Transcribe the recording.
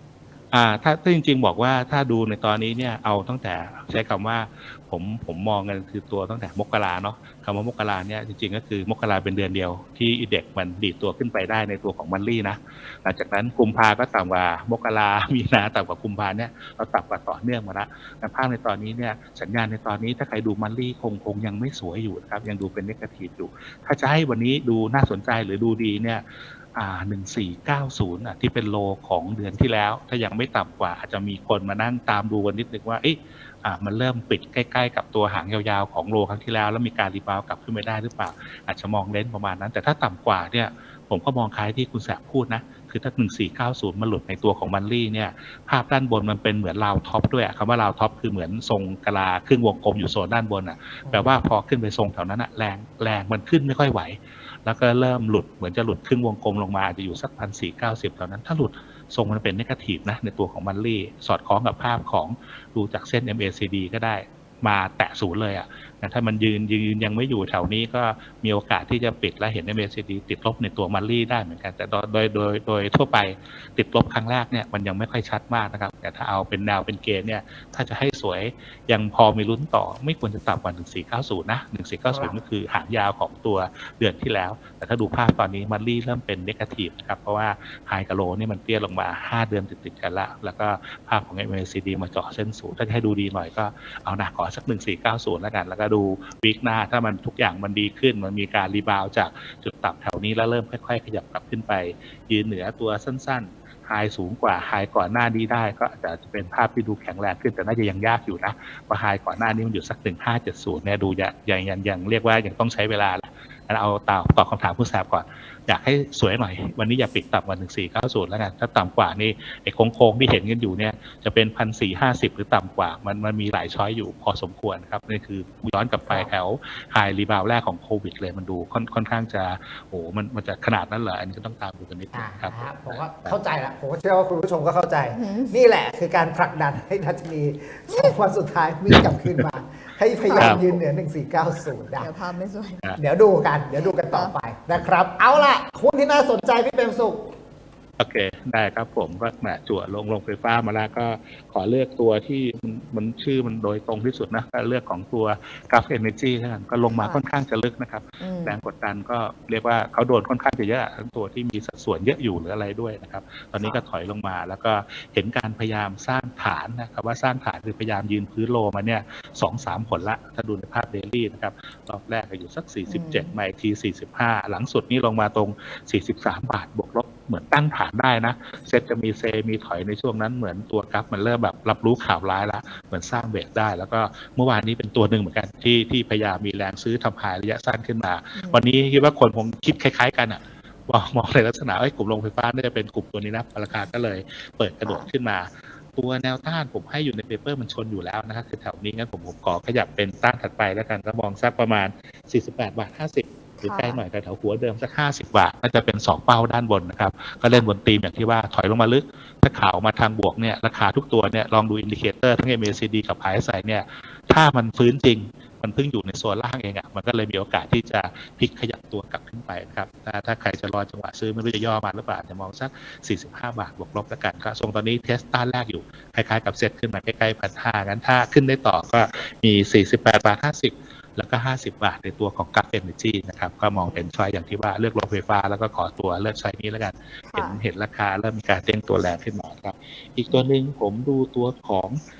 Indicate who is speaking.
Speaker 1: อ่าถ้าถ้าจริง ๆ บอกว่าถ้าดูในตอนนี้เนี่ยเอาตั้งแต่ใช้คำว่าผมผมมองกันคือตัวตั้งแต่มกราเนาะคำว่ามกราเนี่ยจริง ๆ ก็คือมกราเป็นเดือนเดียวที่เด็กมันดีดตัวขึ้นไปได้ในตัวของมันลี่นะหลังจากนั้นกุมภาก็ต่ำกว่ามกรามีนาต่ำกว่ากุมภาเนี่ยเราต่ำกว่าต่อเนื่องมาละแต่ภาพในตอนนี้เนี่ยสัญญาณในตอนนี้ถ้าใครดูมันลี่คงคงยังไม่สวยอยู่นะครับยังดูเป็นนกาทีฟอยู่ ถ้าจะให้วันนี้ดูน่าสนใจหรือดูดีเนี่ย อ่าหนึ่งสี่เก้าศูนย์อะที่เป็นโลของเดือนที่แล้ว ถ้ายังไม่ต่ำกว่าอาจจะมีคนมานั่งตามดูกันนิดนึงว่าเอ๊ะมันเริ่มปิดใกล้ ๆ กับตัวหางยาวๆของโลครั้งที่แล้ว แล้วมีการรีบาวกลับขึ้นไปได้หรือเปล่า อาจจะมองเลนส์ประมาณนั้น แต่ถ้าต่ำกว่าเนี่ยผมก็มองคล้ายที่คุณแสบพูดนะ คือถ้า 1490 มันหลุดในตัวของมันลี่เนี่ย ภาพด้านบนมันเป็นเหมือนราวท็อปด้วยคำว่าราวท็อปคือเหมือนทรงกะลาครึ่งวงกลมอยู่โซนด้านบนอะ แปลว่าพอขึ้นไปทรงแถวนั้นอะแรงแรงมันขึ้นไม่ค่อยไหว แล้วก็เริ่มหลุดเหมือนจะหลุดครึ่งวงกลมลงมาอาจจะอยู่สักพันสี่เก้าสิบตอนนั้น ถ้าหลุดทรงมันเป็นนกาทีฟนะในตัวของมันลี่สอดคล้องกับภาพของดูจากเส้น MACD ก็ได้มาแตะศูนย์เลยอะ่ะแต่ถ้ามันยืนยืนยังไม่อยู่แถวนี้ก็มีโอกาสที่จะปิดและเห็น MACD ติดลบในตัวมันลี่ได้เหมือนกัน แต่โดยโดยโดยโดยทั่วไปติดลบครั้งแรกเนี่ยมันยังไม่ค่อยชัดมากนะครับ แต่ถ้าเอาเป็นแนวเป็นเกณฑ์เนี่ยถ้าจะให้สวยยังพอมีลุ้นต่อ ไม่ควรจะต่ำกว่า1490นะ1490ก็คือหางยาวของตัวเดือนที่แล้ว แต่ถ้าดูภาพตอนนี้มันรี่เริ่มเป็นเนกาทีฟนะครับเพราะว่าไฮกับโลนี่มันเตี้ยลงมา 5 เดือนติดๆกันละแล้วก็ภาพของ MACD มาเจาะเส้นสูงถ้าจะให้ดูดีหน่อยก็เอาหนักขอสัก1490แล้วกันแล้วก็ดูวิกหน้าถ้ามันทุกอย่างมันดีขึ้น มันมีการรีบาวจากจุดต่ำแถวนี้แล้วเริ่มค่อยๆ ขยับกลับขึ้นไป ยืนเหนือตัวสั้นๆไฮสูงกว่าไฮก่อนหน้านี้ได้ ก็อาจจะเป็นภาพที่ดูแข็งแรงขึ้นแต่น่าจะยังยากอยู่นะพอหาะไฮก่อนหน้านี้มันอยู่สัก1570เนี่ยดูยังยังยังยังเรียกว่ายังต้องใช้เวลาแหละ งั้นเอาตอบตอบคำถามผู้แสบก่อน อยากให้สวยหน่อย วันนี้อย่าปิดต่ำกว่าหนึ่งสี่เก้าศูนย์แล้วกันถ้าต่ำกว่านี่ไอ้โค้งๆที่เห็นกันอยู่เนี่ยจะเป็นพันสี่ห้าสิบหรือต่ำกว่า มันมันมีหลายช้อยอยู่พอสมควรครับนี่คือย้อนกลับไปแถวไฮรีบาวแรกของโควิดเลยมันดูค่อนค่อนข้างจะโอ้โหมันมันจะขนาดนั้นเหรออันนี้ก็ต้องตามดูกันนิดนึ
Speaker 2: อ่าง
Speaker 1: ครับ
Speaker 2: นะฮะผมก็เข้าใจละผมก็เชื่อว่าคุณผู้ชมก็เข้าใจ
Speaker 3: อืม
Speaker 2: นี่แหละคือการผลักดันให้ดัชนีสองวันสุดท้ายวิ่งกลับขึ้นมา ให้พยายาม
Speaker 1: ครับ
Speaker 2: ยืนเหนือ 1490ได้
Speaker 3: เดี๋ยวภาพไม่สวย
Speaker 2: เดี๋ยวดูกัน เดี๋ยวดูกันต่อไปนะครับ เอาล่ะหุ้นที่น่าสนใจพี่เปรมสุข
Speaker 1: โอเค ได้ครับผมก็แหมจั่วลงลงไฟฟ้ามาแล้วก็ขอเลือกตัวที่มันชื่อมันโดยตรงที่สุดนะก็เลือกของตัวกราฟเอเนจีแล้วกันก็ลงมา
Speaker 3: ค่
Speaker 1: อนข้างจะลึกนะครับ แรงกดดันก็เรียกว่าเขาโดนค่อนข้างจะเยอะทั้งตัวที่มีสัดส่วนเยอะอยู่หรืออะไรด้วยนะครับ ตอนนี้ก็ถอยลงมาแล้วก็เห็นการพยายามสร้างฐานนะครับว่าสร้างฐานคือพยายามยืนพื้นโลมาเนี่ยสองสามผลละ ถ้าดูในภาพเดลี่นะครับรอบแรกก็อยู่สัก 47มาอีกที45 หลังสุดนี่ลงมาตรง 43 บาทบวกลบ เหมือนตั้งฐานได้นะ เซ็ตจะมีเซมีถอยในช่วงนั้นเหมือนตัวกราฟมันเริ่มแบบรับรู้ข่าวร้ายแล้วเหมือนสร้างเบรกได้ แล้วก็เมื่อวานนี้เป็นตัวหนึ่งเหมือนกันที่ที่พยายามมีแรงซื้อทำหายระยะสั้นขึ้นมา วันนี้คิดว่าคนคงคิดคล้าย ๆ กันอะมองมองในลักษณะเอ้ยกลุ่มโรงไฟฟ้าน่าจะเป็นกลุ่มตัวนี้นะราคาก็เลยเปิดกระโดดขึ้นมา ตัวแนวต้านผมให้อยู่ในเปเปอร์มันชนอยู่แล้วนะครับคือแถวนี้งั้นผมผมขอขยับเป็นต้านถัดไปแล้วกันก็มองสักประมาณ 48 บาท 50 หรือ
Speaker 3: ค่ะ
Speaker 1: ใกล้หน่อยแถวๆหัวเดิมสัก 50 บาทน่าจะเป็น 2 เป้าด้านบนนะครับ ก็เล่นบนตีมอย่างที่ว่าถอยลงมาลึก ถ้าข่าวมาทางบวกเนี่ยราคาทุกตัวเนี่ยลองดูอินดิเคเตอร์ทั้ง MACD กับ RSI เนี่ยถ้ามันฟื้นจริงมันเพิ่งอยู่ในโซนล่างเองอะ่ะ มันก็เลยมีโอกาสที่จะพลิกขยับตัวกลับขึ้นไปนะครับ ถ้าถ้าใครจะรอจังหวะซื้อไม่รู้จะย่อมาหรือเปล่าจะมองสัก 45 บาทบวกลบแล้วกันก็ทรงตอนนี้เทสต้านแรกอยู่ คล้ายๆกับเซ็ตขึ้นมาใกล้ๆพันห้างั้นถ้าขึ้นได้ต่อก็มี 48 บาท 50 แล้วก็ 50 บาทในตัวของกัฟเอเนจีนะครับ ก็มองเป็นชอยอย่างที่ว่าเลือกโรงไฟฟ้า แล้วก็ขอตัวเลือกใช้นี้แล้วกัน เห็น
Speaker 3: ค่ะ
Speaker 1: เห็นราคาเริ่มมีการเด้งตัวแรงขึ้นมาครับ อีกตัวหนึ่งผมดูตัวของ